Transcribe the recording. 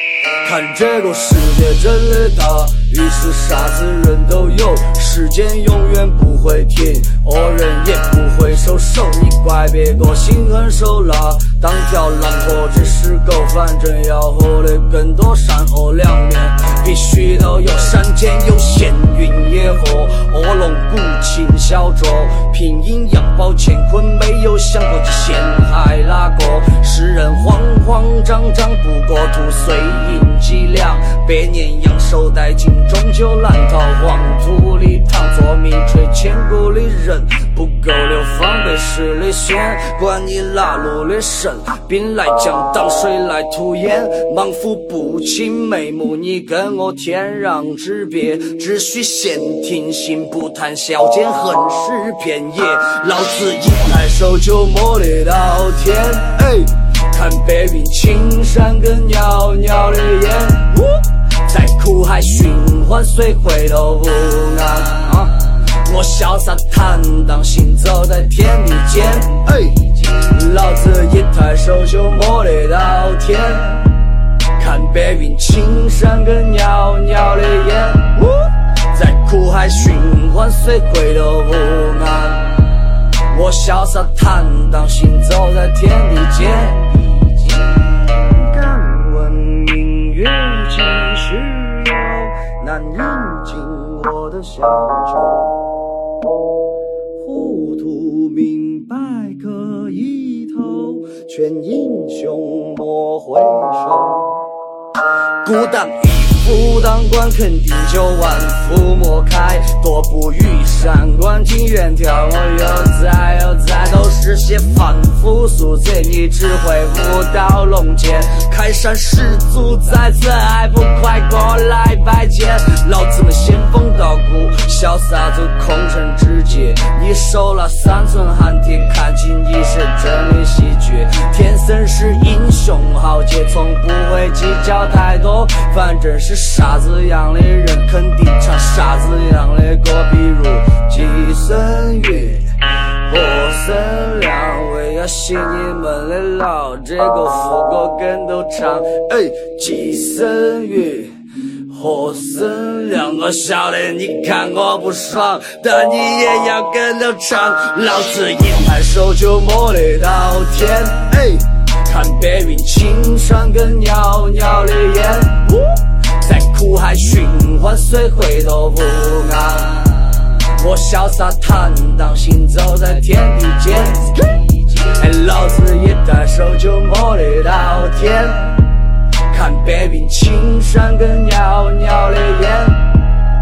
看这个世界真的大，于是啥子人都有，时间永远不会停，恶人也不会收手，你怪别个心狠手辣，当条狼或者是狗，反正要活得更多，善恶两面必须都有，山间有闲云野鹤，卧龙古琴小酌，平阴阳包乾坤，没有想过去陷害哪个，世人慌慌张张，不过图碎银几两，百年阳寿殆尽，终究难逃黄土里躺，做名垂千古的人，不够流芳百世的酸，管你哪路的神，兵来将挡，水来土掩，莽夫不清眉目，你跟我天壤之别，只需闲庭信步，谈笑间横尸遍野，老子一抬手就摸得到天，哎。看北闰青山跟袅袅的烟，呜在苦海循环，谁回头不岸？啊，我潇洒坦荡，行走在天地间，哎，老子一抬手就摸得到天。看北闰青山跟袅袅的烟，呜在苦海循环，谁回头不岸？我潇洒坦荡，行走在天地间。敢问命运几时有？难饮尽我的乡愁。糊涂明白可以透，却选英雄莫回首。孤单一夫当关，肯定就万夫莫开。多不欲善观，情愿跳我悠哉悠哉，都是些凡夫俗子，你只会舞刀弄剑，开山始祖在此，还不快过来拜见？老子们仙风道骨，潇洒走空城之界。你手拿三寸寒铁，看清你是真的喜剧，天生是英雄豪杰，从不会计较太多。反正是啥子样的人，肯定唱啥子样的歌，比如几声乐。我身量，为要洗你们的脑，这个副歌跟都唱，哎，几声乐。和声量，我晓得你看我不爽，但你也要跟着唱。老子一抬手就摸得到天，哎，看白云青山跟袅袅的烟，在苦海循环，谁回头不岸？我潇洒坦荡，行走在天地间。哎，老子一抬手就摸得到天，看白云青山跟袅袅的烟，